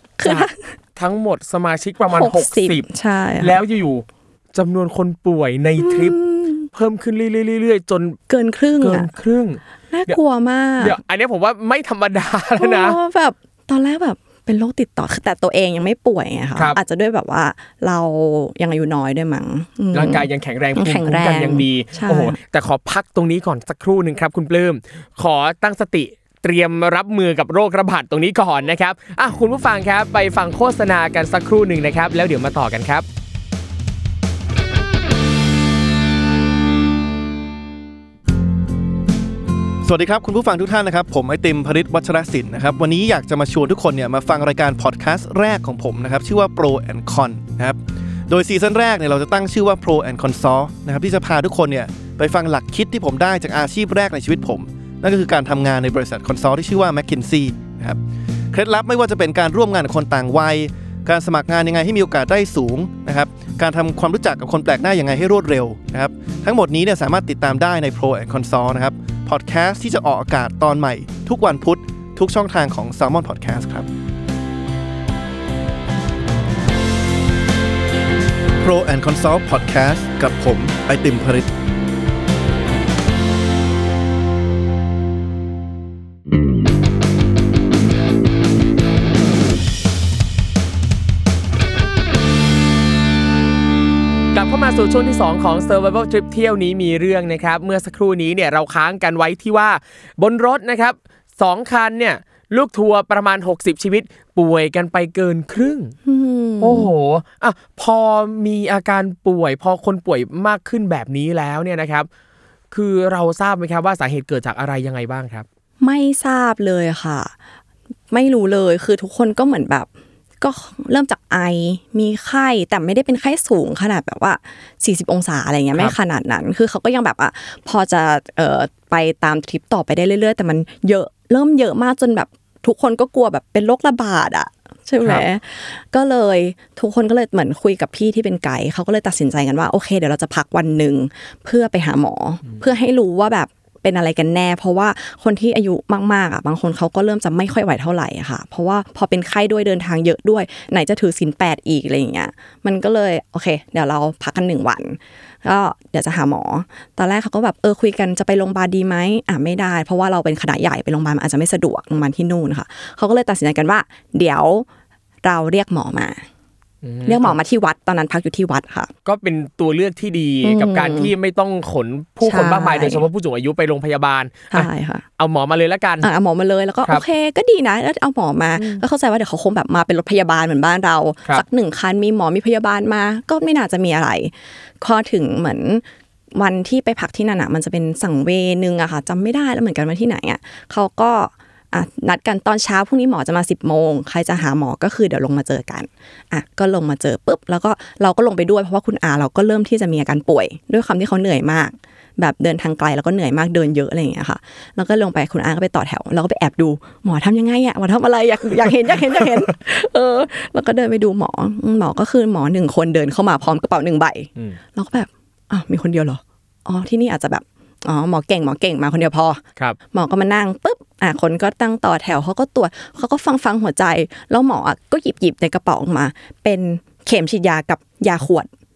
คือจากทั้งหมดสมาชิกประมาณหกสิบ60ใช่ค่ะแล้วอยู่ๆจำนวนคนป่วยในทริปเพิ่มขึ้นเรื่อยๆๆจนเกินครึ่งเกินอะครึ่ง น่ากลัวมากเดี๋ยวอันนี้ผมว่าไม่ธรรมดาแล้วนะโอ้แบบตอนแรกแบบเป็นโรคติดต่อคือแต่ตัวเองยังไม่ป่วยไงคะครับอาจจะด้วยแบบว่าเรายังอายุน้อยด้วยมั้งอืมร่างกายยังแข็งแรงยังภูมิแข็งคุ้มแรงกันยังดีใช่โอ้โหแต่ขอพักตรงนี้ก่อนสักครู่หนึ่งครับ คุณปลื้มขอตั้งสติเตรียมรับมือกับโรคระบาดตรงนี้ก่อนนะครับอะคุณผู้ฟังครับไปฟังโฆษณากันสักครู่หนึ่งนะครับ แล้วเดี๋ยวมาต่อกันครับ วัสดีครับ คุณผู้ฟังทุกท่านนะครับ ผมไอติมพริตวัชรศิลป์นะครับ วันนี้อยากจะมาชวนทุกคนเนี่ยมาฟังรายการพอดแคสต์แรกของผมนะครับ ชื่อว่า Pro and Con นะครับ โดยซีซั่นแรกเนี่ยเราจะตั้งชื่อว่า Pro and Consult นะครับที่จะพาทุกคนเนี่ยไปฟังหลักคิดที่ผมได้จากอาชีพแรกในชีวิตผม นั่นก็คือการทำงานในบริษัทคอนซัลที่ชื่อว่า McKinsey นะครับเคล็ดลับไม่ว่าจะเป็นการร่วมงานกับคนต่างวัย การสมัครงานยังไงให้มีโอกาสได้สูงนะครับการทำความรู้จักกับคนแปลกหน้ายังไงให้รวดเร็วนะครับทั้งหมดนี้เนี่ยสามารถติดตามได้ใน Pro and Consult นะครับ อดแคสต์ที่จะออกอากาศตอนใหม่ ทุกวันพุธทุกช่องทางของ s ซ l m o n Podcast ครับ Pro and Consult Podcast กับผม ไอติมพริต สู่ช่วงที่ 2 ของ Survival Trip เที่ยวนี้มีเรื่องนะครับ เมื่อสักครู่นี้เนี่ยเราค้างกันไว้ที่ว่าบนรถนะครับสองคันเนี่ยลูกทัวร์ประมาณ 60 ชีวิต ป่วยกันไปเกินครึ่ง โอ้โหอะพอมีอาการป่วย พอคนป่วยมากขึ้นแบบนี้แล้วเนี่ยนะครับ คือเราทราบไหมครับว่าสาเหตุเกิดจากอะไรยังไงบ้างครับ ไม่ทราบเลยค่ะ ไม่รู้เลยคือทุกคนก็เหมือนแบบ ก็เริ่มจากไอ มีไข้แต่ไม่ได้เป็นไข้สูงขนาดแบบว่า 40 องศาอะไรเงี้ยไม่ขนาดนั้น คือเขาก็ยังแบบอะพอจะเอ่อไปตามทริปต่อไปได้เรื่อยๆ แต่มันเยอะเริ่มเยอะมากจนแบบทุกคนก็กลัวแบบเป็นโรคระบาดอะใช่ไหมครับก็เลยทุกคนก็เลยเหมือนคุยกับพี่ที่เป็นไกด์เขาก็เลยตัดสินใจกันว่าโอเค เดี๋ยวเราจะพักวันหนึ่งเพื่อไปหาหมออเพื่อให้รู้ว่าแบบ เป็นอะไรกันแน่ เพราะว่าคนที่อายุมากๆอะบางคนเขาก็เริ่มจะไม่ค่อยไหวเท่าไหร่ค่ะ เพราะว่าพอเป็นไข้ด้วยเดินทางเยอะด้วย ไหนจะถือศีลแปดอีกอะไรอย่างเงี้ยมันก็เลยโอเค เดี๋ยวเราพักกันหนึ่งวันก็เดี๋ยวจะหาหมอ ตอนแรกเขาก็แบบเออคุยกันจะไปโรงพยาบาลดีไหมอะไม่ได้ เพราะว่าเราเป็นขนาดใหญ่ไปโรงพยาบาลมันอาจจะไม่สะดวกโรงพยาบาลที่นู่นค่ะเขาก็เลยตัดสินใจกันว่า เดี๋ยวเราเรียกหมอมา เรียกหมอมาที่วัดตอนนั้นพักอยู่ที่วัดค่ะ ก็เป็นตัวเลือกที่ดีอืมกับการที่ไม่ต้องขนผู้คนใช่มากมายโดยเฉพาะผู้สูงอายุไปโรงพยาบาลอะใช่ค่ะเอาหมอมาเลยละกันอะเอาหมอมาเลยแล้วก็ครับโอเค ก็ดีนะแล้วเอาหมอมาก็เข้าใจว่าเดี๋ยวเขาคงแบบมาเป็นรถพยาบาลเหมือนบ้านเราครับสักหนึ่งคันมีหมอมีพยาบาลมา ก็ไม่น่าจะมีอะไรพอถึงเหมือนวันที่ไปพักที่นั่นอะมันจะเป็นสังเวนึงอะค่ะจำไม่ได้แล้วเหมือนกันว่าที่ไหนอะเขาก็ อะนัดกันตอนเช้าพรุ่งนี้หมอจะมา10บโมงใครจะหาหมอก็คือเดี๋ยวลงมาเจอกันอะก็ลงมาเจอปุ๊บแล้วก็เราก็ลงไปด้วยเพราะว่าคุณอาเราก็เริ่มที่จะมีอาการป่วย ด้วยความที่เขาเหนื่อยมาก แบบเดินทางไกลแล้วก็เหนื่อยมากเดินเยอะอะไรอย่างเงี้ยค่ะ แล้วก็ลงไปคุณอาก็ไปต่อแถวเราก็ไปแอบดูหมอทำยังไงอะหมอทำอะไรอยากอยากเห็นอยากเห็นอยากเห็น เออ แล้วก็เดินไปดูหมออืมหมอก็คือหมอหนึ่งคนเดินเข้ามาพร้อมกระเป๋าหนึ่งใบอืมเราก็แบบอ้าวมีคนเดียวเหรออ๋อที่นี่อาจจะแบบ อ๋อหมอเก่งหมอเก่งมาคนเดียวพอครับหมอก็มานั่งปุ๊บอะคนก็ตั้งต่อแถวเขาก็ตรวจเขาก็ฟังฟังหัวใจ แล้วหมออะก็หยิบหยิบในกระเป๋าออกมา เป็นเข็มฉีดยากับยาขวด